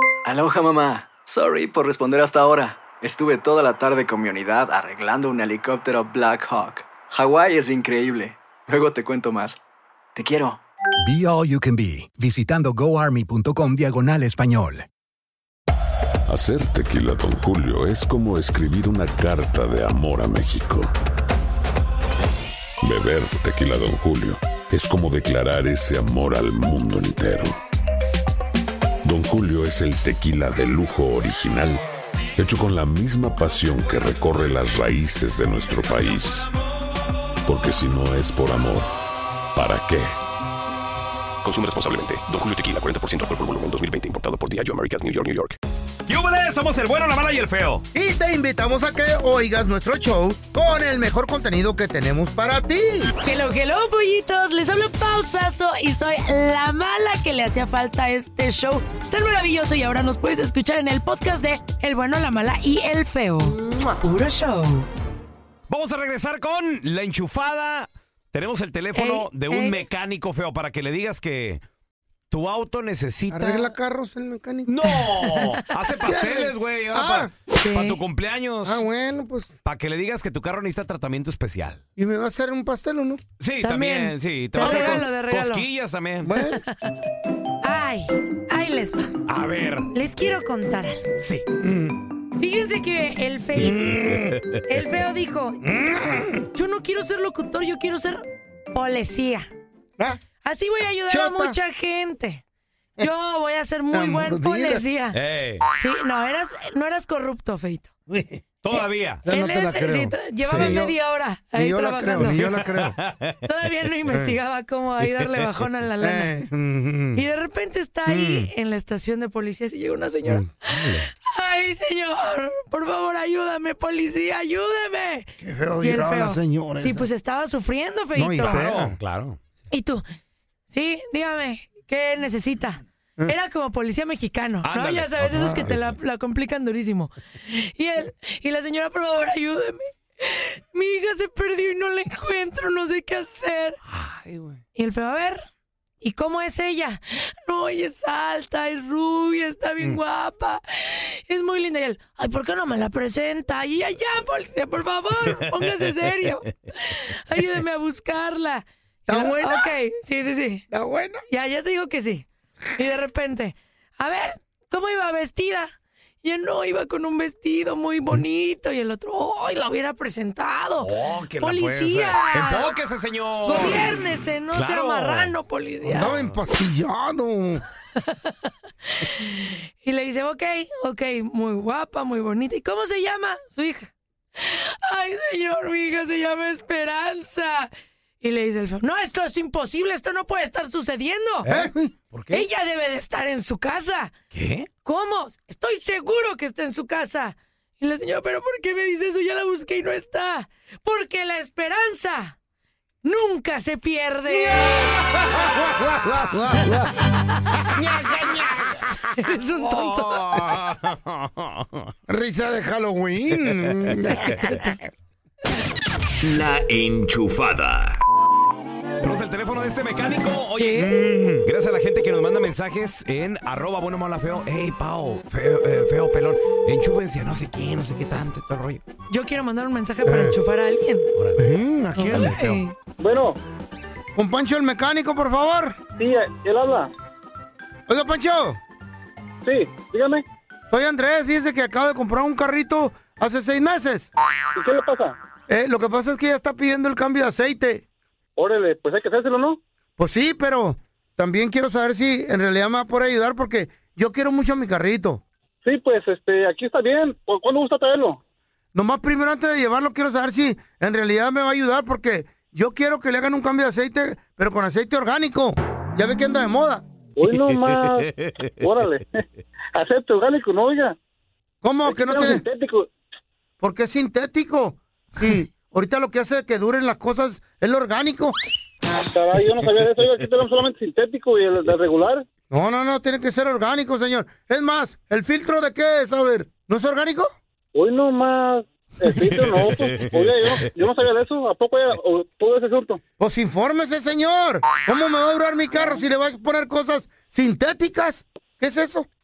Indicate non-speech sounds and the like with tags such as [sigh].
Aloha mamá. Sorry por responder hasta ahora. Estuve toda la tarde con mi unidad arreglando un helicóptero Black Hawk. Hawái es increíble. Luego te cuento más. Te quiero. Be All You Can Be, visitando goarmy.com diagonal español. Hacer tequila, Don Julio, es como escribir una carta de amor a México. Beber tequila, Don Julio, es como declarar ese amor al mundo entero. Don Julio es el tequila de lujo original, hecho con la misma pasión que recorre las raíces de nuestro país. Porque si no es por amor, ¿para qué? Consume responsablemente. Don Julio Tequila, 40% alcohol por volumen, 2020. Importado por Diageo Americas, New York, New York. ¡Yúbele! Somos el bueno, la mala y el feo. Y te invitamos a que oigas nuestro show con el mejor contenido que tenemos para ti. Hello, hello, pollitos. Les hablo pausazo y soy la mala que le hacía falta a este show tan maravilloso. Y ahora nos puedes escuchar en el podcast de El bueno, la mala y el feo. ¡Mua! Puro show. Vamos a regresar con la enchufada. Tenemos el teléfono Ey, de un ey. mecánico feo para que le digas que tu auto necesita. ¿Arregla carros el mecánico? ¡No! [laughs] Hace pasteles, güey. Ah, Sí. Para tu cumpleaños. ah, bueno, pues. Para que le digas que tu carro necesita tratamiento especial. ¿Y me va a hacer un pastel o [laughs] no? Sí, también, También. sí. Te De vas a hacer regalo, de con- regalo. cosquillas también. Bueno, Ay, ahí les va. A ver, Les quiero contar algo. sí. Fíjense que el feo, Mm. el feo dijo, yo no quiero ser locutor, yo quiero ser policía. va. Así voy a ayudar a Ah. Chota. mucha gente. Yo voy a ser muy La buen mordida. policía. Ey, Sí, no eras, no eras corrupto, Feito. todavía. Ya no Él te la es- creo. sí, t- llevaba Sí. media hora Ni ahí yo la creo, trabajando. ni yo la creo. Todavía no investigaba cómo ahí darle bajón a la lana. Eh, mm, mm. Y de repente está ahí en la estación de policías y llega una señora. Mm. Ay, señor, por favor, ayúdame, policía, ayúdeme. Qué mm, feo Y el llegaba la feo. señora Sí, esa. pues estaba sufriendo, feito. No, y fea. claro. Y tú, sí, dígame, ¿qué necesita? Mm. Era como policía mexicano, ¿no? Ándale. Ya sabes, esos que te la, la complican durísimo. Y él, y la señora, por favor, ayúdeme. Mi hija se perdió y no la encuentro, no sé qué hacer. Y el feo, a ver, ¿y cómo es ella? No, ella es alta, es rubia, está Mm. bien guapa, es muy linda. Y él, ay, ¿por qué no me la presenta? Y ella, ya, policía, por favor, póngase serio. Ayúdeme a buscarla. Y ¿Está lo- buena? Ok, sí, sí, sí. ¿Está buena? Ya, ya te digo que sí. Y de repente, a ver, ¿cómo iba vestida? Y él, no, iba con un vestido muy bonito. Y el otro, ¡ay, la hubiera presentado! Oh, que la ¡Policía! fuerza. ¡Enfóquese, señor! Gobiérnese, no sea Claro. marrano, policía. Estaba [laughs] empastillado. Y le dice, ok, ok, muy guapa, muy bonita. ¿Y cómo se llama su hija? Ay, señor, mi hija se llama Esperanza. Y le dice el feo, no, esto es imposible, esto no puede estar sucediendo. ¿Eh? ¿Por qué? Ella debe de estar en su casa. ¿Qué? ¿Cómo? Estoy seguro que está en su casa. Y la señora, ¿pero por qué me dice eso? Ya la busqué y no está. Porque la esperanza nunca [laughs] se pierde. Eres un tonto. Oh. Risa de Halloween. La enchufada. Tenemos el teléfono de este mecánico. Oye, gracias a la gente que nos manda mensajes en arroba bueno mala feo. Ey, Pau, feo, eh, feo pelón. Enchúfense a no sé qué, no sé qué tanto, y todo el rollo. Yo quiero mandar un mensaje para enchufar a alguien. Mm, ¿A quién? Ay, Bueno, Con Pancho el mecánico, por favor. sí, él habla. Oiga, Pancho, Sí, dígame, soy Andrés. Fíjese que acabo de comprar un carrito hace seis meses. ¿y qué le pasa? Eh, lo que pasa es que ya está pidiendo el cambio de aceite. Órale, pues hay que hacérselo, ¿no? Pues sí, pero también quiero saber si en realidad me va a poder ayudar porque yo quiero mucho mi carrito. Sí, pues, este, aquí está bien. ¿Cu- ¿Cuándo gusta traerlo? Nomás primero antes de llevarlo quiero saber si en realidad me va a ayudar porque yo quiero que le hagan un cambio de aceite, pero con aceite orgánico. Ya ve que anda de moda. Hoy nomás. Órale. [laughs] Acepto orgánico, no, oiga. ¿Cómo que no tiene? Sintético. ¿Por qué es sintético? [laughs] Sí, ahorita lo que hace que duren las cosas es lo orgánico. Ah, caray, yo no sabía de eso. Oiga, aquí tenemos solamente sintético y el, el regular. No, no, no, tiene que ser orgánico, señor. Es más, ¿el filtro de qué es? A ver, ¿no es orgánico? Hoy nomás. El filtro no, pues, oiga, yo, no- yo no sabía de eso. ¿A poco oiga, o- todo ese asunto? Pues infórmese, señor. ¿Cómo me va a durar mi carro si le vas a poner cosas sintéticas? ¿Qué es eso?